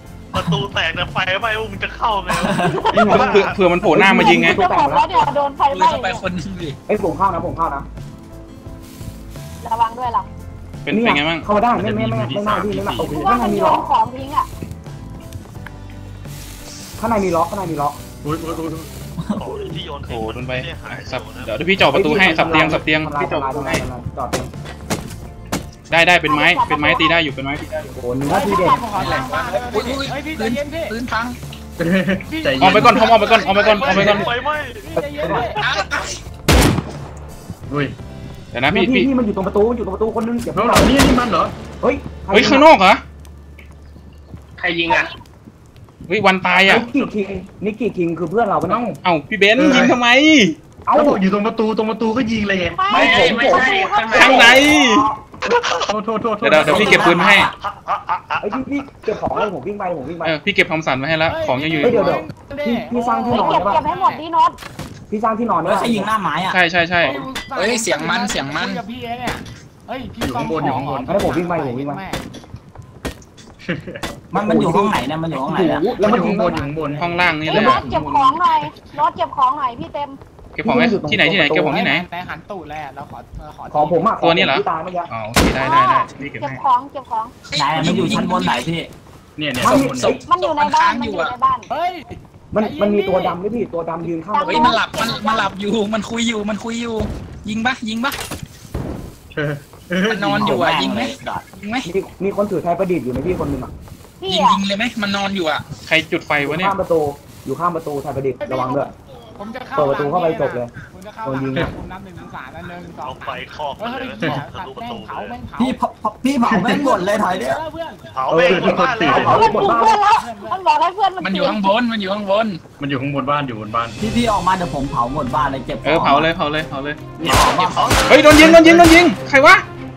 ประตูแตกแต่ไฟไหม้มึงจะเข้าไงเผื่อเผื่อมันโผล่หน้ามายิงไง จะบอกว่าเดี๋ยวโดนไฟเลไหม้ยเข้าไปคนนึงดิไอ้ผมเข้านะผมเข้านะระวังด้วยล่ะ เป็นเป็นไงบ้างเข้าได้ไม่ไม่ไม่ไม่ไม่พี่ไม่ไม่โอ้โหว่าข้างในมันมีโยล็อนกของทิ้งอะข้างในมีล็อกข้างในมีล็อกอุ้ยอุ้ยอุ้ยโอ้ยที่โยนโอ้โหโดนไปม่ด้หายสับเดี๋ยวเดี๋ยวพี่เจาะประตูให้สับเตียงสับเตียงทำลายพี่เจาะทำประลายตูทำลาให้ยทำลายจอดเตียงได้ได้เป็นไม้เป็นไม้ตีได้อยู่เป็นไม้ตีได้อยู่โอ้โหหนึ่งนาทีเด็ดขอแรงมากเลยพี่เฮ้ยพี่ใจพื้นเย็นพี่พื้นพังใจเย็นออกไปก่อนทอมออกไปก่อนออกไปก่อนออกไปก่อนไฟไหม้พี่ใจเย็นพี่อุ้ย เดี๋ยวนะพี่พี่พี่พี่พี่มันอยู่ตรงประตูอยู่ตรงประตูคนนึงเดี๋ยวแล้วเราเรานี่นี่มันเหรอ เฮ้ยเฮ้ยข้างนอกเหรอ ใครยิงอะเฮ้ยวันตายอะนิกกี้คิงนิกกี้คิงคือเพื่อนเราปะเอ้าเนี่ยเอ้าพี่เบนซ์ยิงทำไม เอ้าแล้วบอกอยู่ตรงประตูตรงประตูก็ยิงเลยไงไม่ใช่ไม่ใช่ข้างในข้างในโทษโทษโทษโทษเดี๋ยวเดี๋ยวพี่เก็บปืนมาให้ไอ้ยพี่พี่เก็บของเลยผมวิ่งไปผมวิ่งไปเออพี่เก็บคอมสันมาให้แล้วของยังอยู่เฮ้ยเดี๋ยวเดี๋ยวพี่พี่สร้างที่เฮ้ยนอนเก็บได้ปะเก็บให้หมดดิโน้ต พี่สร้างที่นอนได้แล้วปะใครยิงหน้าไม้อะ ใช่ใช่ใช่คุยกับพี่เนี่ยเฮ้ยพี่ให้ผมวิ่งไปผมวิ่งไปมันมันอยู่ห้องไหนเนี่ยมันอยู่ห้องไหนโอ้เนี่ยโหแล้วมัมันนอยู่ยิข้างงบนอยู่ข้างบนห้องล่างนี่เฮ้เลยยโน้ตเก็บของหน่อยโน้ตเก็บของหน่อยพี่เต็มเก็บของไว้ที่ไหนที่ไหนเก็บของที่ไหนแต่หันตูดเลยเราขอขอของผมอะตัวนี้เหรอที่ตายเมื่อกี้อ๋อโอเคได้ได้ได้นี่เก็บเก็บให้ของเก็บของไหนมันอยู่ชั้นบนไหนพี่เนี่ยเนี่ยมันข้างมีบนเอ้ยมันอยู่ในบ้านมันอยู่ในบ้านเฮ้ย มันมันมีตัวดำด้วยพี่ตัวดำยืนข้างเฮ้ยมันหลับมันมันหลับอยู่มันคุยอยู่มันคุยอยู่ ยิงปะยิงปะเออเออมันนอนอยู่อะยิงไหมยิงไหมมีมีคนถือไทยประดิษฐ์อยู่ในพี่คนหนึ่งอะพี่ยิงอะยิงเลยไหมมันนอนอยู่อะใครจุดไฟอยู่วะเนี่ยข้างประตูอยู่ข้างประตูไทยประดิษฐ์ระวังด้วย ผมจะเข้าเปิดประตูเข้าไปจบเลยผมจะเข้าโดนยิงหลังผมนับหนึ่งถึงสามแล้วหนึ่งสอเอางไฟครอบเฮ้มายเลยเฮ้ยทะเหี้ยลุประแม่งตูเผาเลยแม่งเผาพี่เผาพี่เผาแม่งหมดเลยถอยเนี่ยเออเพื่อนเผาแม่งหมดบ้านเลยเอามันถูกเพื่อนแล้วมันบอกให้เพื่อนมันมันอยู่ข้างบน มันอยู่ข้างบน มันอยู่ข้างบนบ้านอยู่บนบ้านพี่พี่ออกมาเดี๋ยวผมเผาหมดบ้านเลยเก็บเออเผาเลยเผาเลยเผาเลย นี่ออกมาเผาเฮ้ยโดนยิงโดนยิงโดนยิง ใครวะ